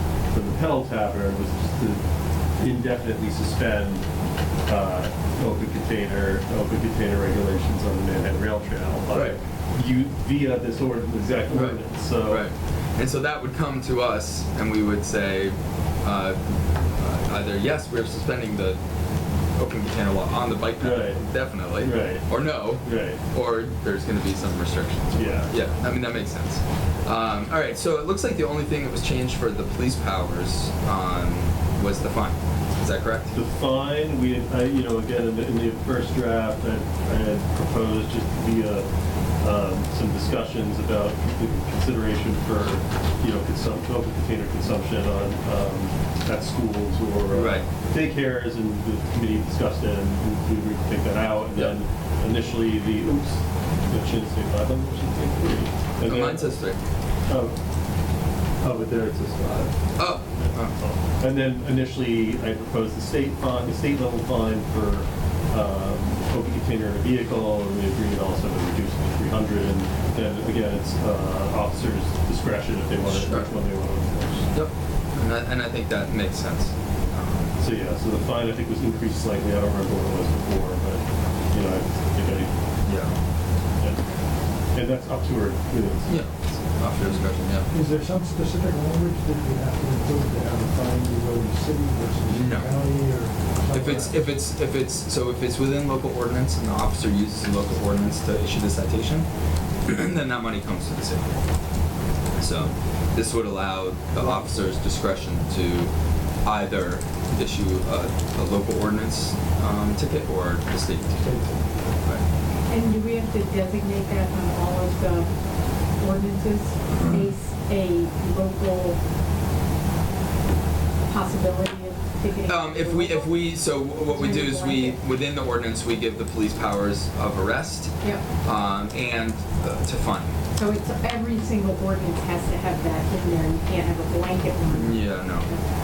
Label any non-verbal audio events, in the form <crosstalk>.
for the Pell Tavern was just to indefinitely suspend uh, open container, open container regulations on the Manhattan Rail Trail. by Right. You, via this ordinance, exact Right. ordinance, so. Right. And so that would come to us, and we would say uh, uh, either yes, we're suspending the open container law on the bike path, Right. definitely, Right. or no, Right, or there's going to be some restrictions. yeah. Yeah, I mean, that makes sense. Um, all right, so it looks like the only thing that was changed for the police powers um, was the fine. Is that correct? The fine, we, had- I, you know, again, in the, in the first draft, I, I had proposed just via, um, some discussions about the consideration for, you know, consum, open container consumption on, um, at schools or uh, Right. daycares, and the committee discussed it, and we we agreed to take that out, and Yeah. then initially the, oops, that should say five hundred, should say three. And Oh, then- mine says three. Oh, oh, but there it says five. Oh. oh. And then initially, I proposed the state fine, the state level fine for um, open container in a vehicle, and we agreed also to reduce it to 300. And then again, it's uh, officers' discretion if they want to, Sure. which one they want to Yep. enforce. And I, and I think that makes sense. Um, So yeah, so the fine I think was increased slightly. I don't remember what it was before, but you know, I think I, yeah. yeah. and that's up to her. you know, it's- Yeah. Off your discretion. Yeah. Is there some specific language that you have to include to have a fine you go to city versus No. county or something? If it's if it's if it's so if it's within local ordinance and the officer uses the local ordinance to issue the citation, <clears throat> then that money comes to the city. So this would allow the officer's discretion to either issue a, a local ordinance um, ticket or the state ticket. Right. And do we have to designate that on all of the ordinances, a, a local possibility of ticketing? Um, if we, if we, so what we do is we, within the ordinance, we give the police powers of arrest, Yep, um, and uh, to fund. so it's, every single ordinance has to have that in there, you can't have a blanket one. Yeah, no.